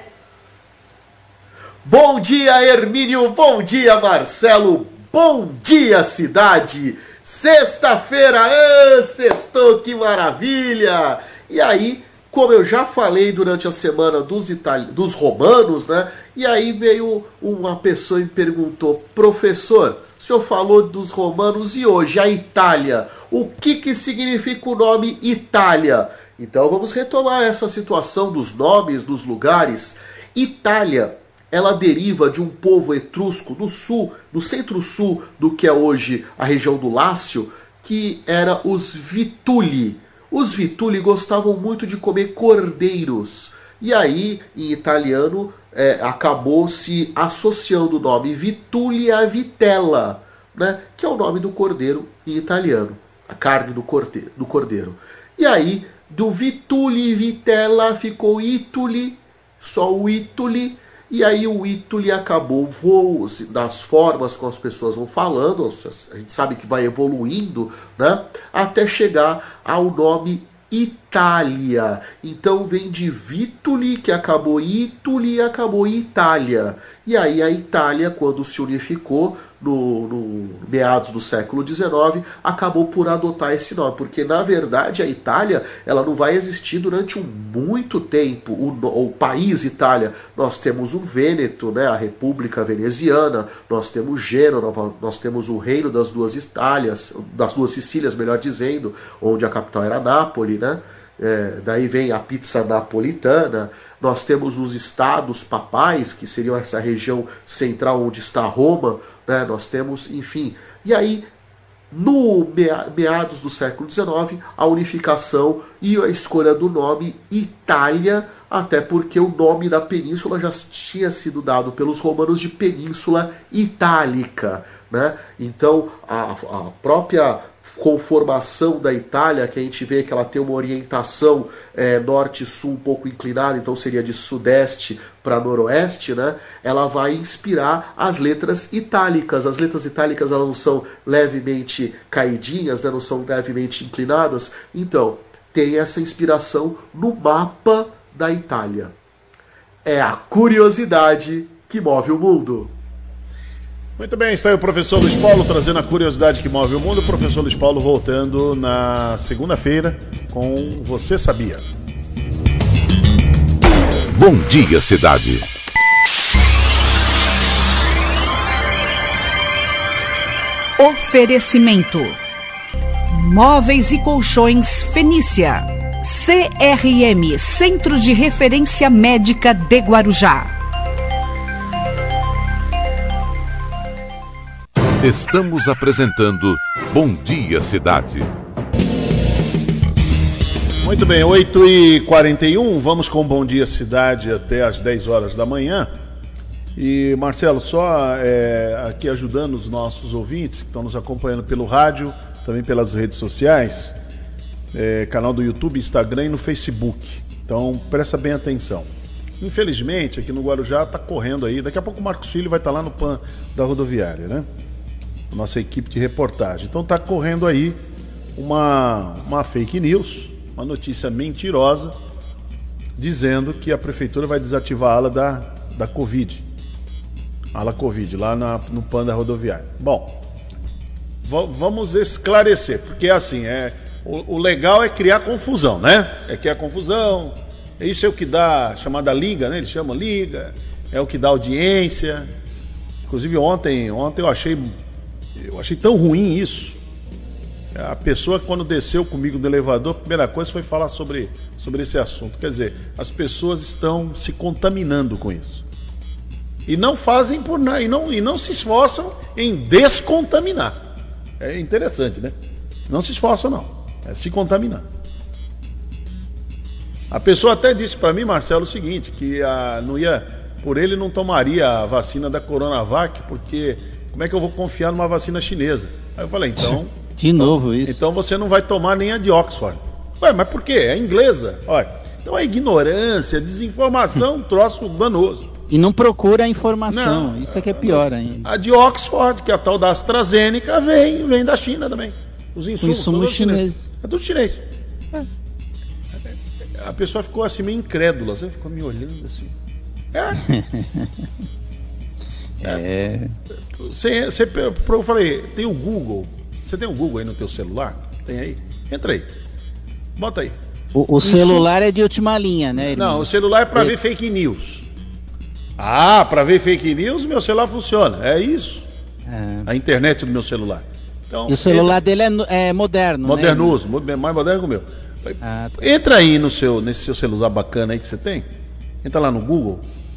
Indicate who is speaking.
Speaker 1: Bom dia, Hermínio. Bom dia, Marcelo. Bom dia, cidade! Sexta-feira, sextou, que maravilha! E aí, como eu já falei durante a semana dos, itali dos romanos, né? E aí veio uma pessoa e perguntou, professor, o senhor falou dos romanos e hoje a Itália, o que, que significa o nome Itália? Então vamos retomar essa situação dos nomes, dos lugares. Itália ela deriva de um povo etrusco no sul, no centro-sul do que é hoje a região do Lácio, que era os Vituli. Os Vituli gostavam muito de comer cordeiros. E aí, em italiano, é, acabou se associando o nome Vituli a Vitella, né, que é o nome do cordeiro em italiano, a carne do cordeiro. Do cordeiro. E aí, do Vituli Vitella ficou Ituli, só o Ituli, e aí o Ítuli acabou voo, das formas como as pessoas vão falando, a gente sabe que vai evoluindo, né? Até chegar ao nome Itália. Então vem de Vituli, que acabou Ituli acabou Itália. E aí a Itália, quando se unificou, no, no, meados do século XIX, acabou por adotar esse nome, porque na verdade a Itália ela não vai existir durante um muito tempo. O, o país Itália, nós temos o Vêneto, né, a República Veneziana, nós temos Gênova, nós temos o Reino das Duas Itálias, das Duas Sicílias, melhor dizendo, onde a capital era Nápoles, né? É, daí vem a pizza napolitana. Nós temos os estados papais, que seriam essa região central onde está Roma, né? Nós temos, enfim. E aí, no meados do século XIX, a unificação e a escolha do nome Itália, até porque o nome da península já tinha sido dado pelos romanos de Península Itálica. Né? Então, a, a própria conformação da Itália, que a gente vê que ela tem uma orientação é, norte-sul um pouco inclinada, então seria de sudeste para noroeste, né? Ela vai inspirar as letras itálicas. As letras itálicas elas não são levemente caidinhas, né? não são levemente inclinadas. Então, tem essa inspiração no mapa da Itália. É a curiosidade que move o mundo.
Speaker 2: Muito bem, está aí o professor Luiz Paulo trazendo a curiosidade que move o mundo. O professor Luiz Paulo voltando na segunda-feira com Você Sabia.
Speaker 3: Bom dia, cidade.
Speaker 4: Oferecimento: Móveis e Colchões Fenícia. CRM Centro de Referência Médica de Guarujá.
Speaker 3: Estamos apresentando Bom Dia Cidade.
Speaker 2: Muito bem, 8h41, vamos com Bom Dia Cidade até as 10 horas da manhã. E Marcelo, só é, aqui ajudando os nossos ouvintes que estão nos acompanhando pelo rádio, também pelas redes sociais, é, canal do YouTube, Instagram e no Facebook. Então presta bem atenção. infelizmente, aqui no Guarujá está correndo aí. Daqui a pouco o Marcos Filho vai estar lá no PAN da rodoviária, né? Nossa equipe de reportagem. Então está correndo aí uma, uma fake news, uma notícia mentirosa, dizendo que a prefeitura vai desativar a ala da, da Covid. A ala Covid, lá na, no PAN da rodoviária. Bom, va- vamos esclarecer, porque assim, é, o, o legal é criar confusão, né? É criar confusão. Isso é o que dá, chamada liga, né? Eles chamam liga, é o que dá audiência. Inclusive ontem, ontem eu achei, eu achei tão ruim isso. A pessoa, quando desceu comigo no elevador, a primeira coisa foi falar sobre, sobre esse assunto. Quer dizer, as pessoas estão se contaminando com isso. E não fazem por nada, e não, e não se esforçam em descontaminar. É interessante, né? Não se esforçam, não. É se contaminar. A pessoa até disse para mim, Marcelo, o seguinte, que a, não ia, por ele não tomaria a vacina da Coronavac, porque como é que eu vou confiar numa vacina chinesa? Aí eu falei, então,
Speaker 5: De novo isso.
Speaker 2: então você não vai tomar nem a de Oxford. Ué, mas por quê? É inglesa. Olha, então é ignorância, desinformação, um troço danoso.
Speaker 5: E não procura a informação.
Speaker 2: Não.
Speaker 5: isso é que é pior ainda.
Speaker 2: A de Oxford, que é a tal da AstraZeneca, vem, vem da China também. Os insumos,
Speaker 5: insumos
Speaker 2: todos
Speaker 5: chineses.
Speaker 2: É tudo chinês. A pessoa ficou assim meio incrédula, você ficou me olhando assim. É.
Speaker 5: É.
Speaker 2: Você, você, eu falei, tem o Google. Você tem o Google aí no teu celular? Tem aí? Entra aí. Bota aí.
Speaker 5: O, o celular é de última linha, né? irmão?
Speaker 2: Não, o celular é para ver fake news. Ah, para ver fake news, meu celular funciona. É isso.
Speaker 5: É.
Speaker 2: A internet do meu celular. Então,
Speaker 5: E o celular dele é, é moderno, né?
Speaker 2: Modernoso, mo- mais moderno que o meu.
Speaker 5: Ah, tá.
Speaker 2: Entra aí no seu, nesse seu celular bacana aí que você tem. Entra lá no Google